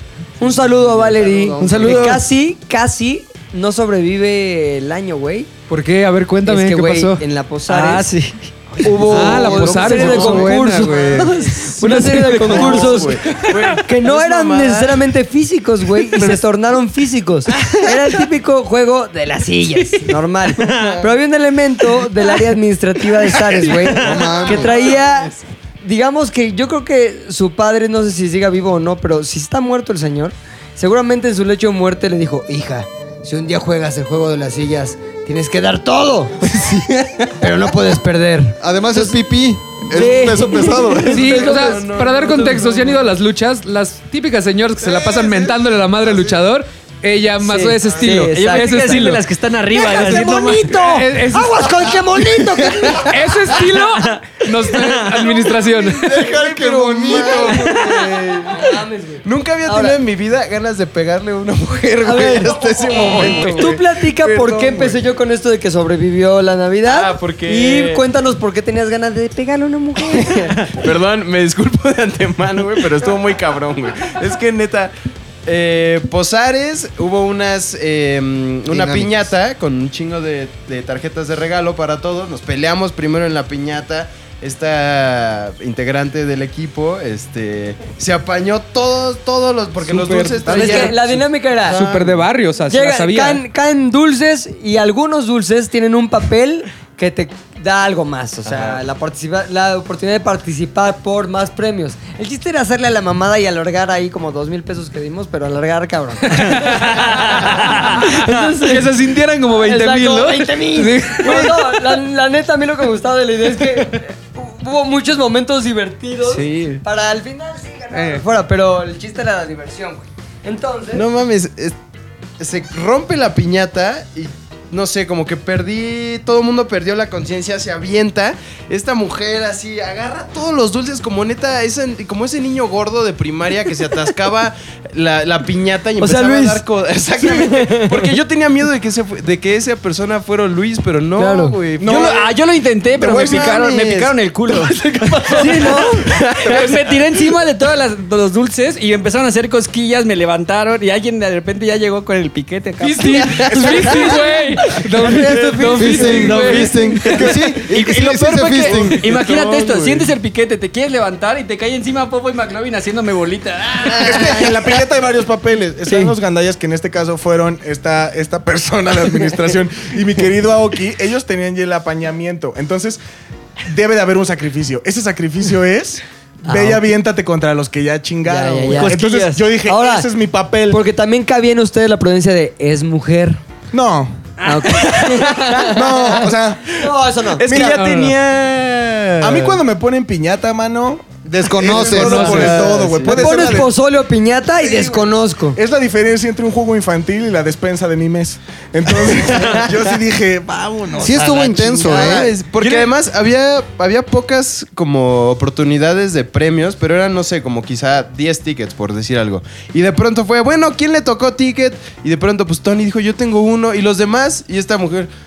Un saludo a Valerie. Un saludo. Que casi, casi no sobrevive el año, güey. ¿Por qué? A ver, cuéntame, Es que, ¿qué güey, pasó? en la Posada. Ah, sí. Hubo Ah, la una Posares, serie de se puso buena, concursos. una serie de concursos que no eran necesariamente físicos, güey, y se tornaron físicos. Era el típico juego de las sillas, normal. Pero había un elemento del área administrativa de Sares, güey, mames. que traía. Digamos que yo creo que su padre, no sé si siga vivo o no, pero si está muerto el señor, seguramente en su lecho de muerte le dijo: Hija, si un día juegas el juego de las sillas, tienes que dar todo. Pero no puedes perder. Además es pipí. Es Sí. peso pesado. Sí, o sea, para dar contexto, si han ido a las luchas, las típicas señoras que se la pasan mentándole a la madre al luchador, ella más Sí, de ese sí, estilo. exacto. ese Típicas estilo. las que están arriba. ¡Qué así, no mames. bonito! Es- es- ¡Aguas con qué bonito! Ese estilo nos administración. Dejar que bonito. Nunca había Ahora- tenido en mi vida ganas de pegarle a una mujer, A güey, ver. eh, hasta ese momento. Tú güey. platica por Perdón, qué empecé yo con esto de que sobrevivió la Navidad. Ah, porque- Y cuéntanos por qué tenías ganas de pegarle a una mujer. Perdón, me disculpo de antemano, güey, pero estuvo muy cabrón, güey. Es que neta, eh, Posares hubo unas eh, una Dinámicas. piñata con un chingo de, de tarjetas de regalo para todos. Nos peleamos primero en la piñata. Esta integrante del equipo, este, se apañó todos, todos los, porque los Súper. dulces Tal Es que traían- la dinámica era... Súper de barrio, o sea, se la llega- sabía. caen, caen dulces y algunos dulces tienen un papel que te da algo más. O sea, la, participa- la oportunidad de participar por más premios. El chiste era hacerle a la mamada y alargar ahí como dos mil pesos que dimos, pero alargar, cabrón. que se sintieran como 20 mil, ¿no? Exacto, 20,000. Bueno, no, la, la neta, a mí lo que me gustaba de la idea es que hubo muchos momentos divertidos. Sí. Para al final sí ganar Eh. fuera, pero el chiste era la diversión, güey. Entonces, No mames, es- se rompe la piñata y no sé, como que perdí, todo el mundo perdió la conciencia, se avienta. Esta mujer así agarra todos los dulces, como neta, ese- como ese niño gordo de primaria que se atascaba la, la piñata y O sea, empezaba Luis. a dar co- Exactamente. Porque yo tenía miedo de que, ese fu- de que esa persona fuera Luis, pero no, Claro. güey. yo, lo, ah, yo lo intenté, pero me güey, picaron, me mames. picaron el culo. Me- me tiré encima de todos los dulces y empezaron a hacer cosquillas, me levantaron y alguien de repente ya llegó con el piquete acá. Fisting, fisting, güey. Don- Don fisting, Fisting, no güey. fisting. Que sí, Y, y que sí, lo sí peor hice fue que- fisting. imagínate esto, sientes el piquete, te quieres levantar y te cae encima Popo y McLovin haciéndome bolita. ¡Ah! Es que en la piñata hay varios papeles. Están los gandallas que en este caso fueron esta, esta persona de administración y mi querido Aoki. Ellos tenían ya el apañamiento. Entonces, debe de haber un sacrificio. Ese sacrificio es. Ve y aviéntate contra los que ya chingaron. Ya, ya, güey. ya. Entonces Cosquillas. yo dije, Ahora- ese es mi papel. Porque también cabía en ustedes la prudencia de es mujer. No, Ah, ok. no, o sea, no, eso no. Es que Mira, ya no, no, no. tenía. a mí cuando me ponen piñata, mano, Desconoces. no lo Desconoces. pones todo, güey. Sí. Me Puede ser pones la de- pozole o piñata y desconozco. Es la diferencia entre un juego infantil y la despensa de mi mes. Entonces, yo sí dije, vámonos. Sí estuvo intenso, Ah, ¿eh? es- Porque además había, había pocas como oportunidades de premios, pero eran, no sé, como quizá 10 tickets, por decir algo. Y de pronto fue, bueno, ¿quién le tocó ticket? Y de pronto, pues Tony dijo, yo tengo uno, y los demás, y esta mujer.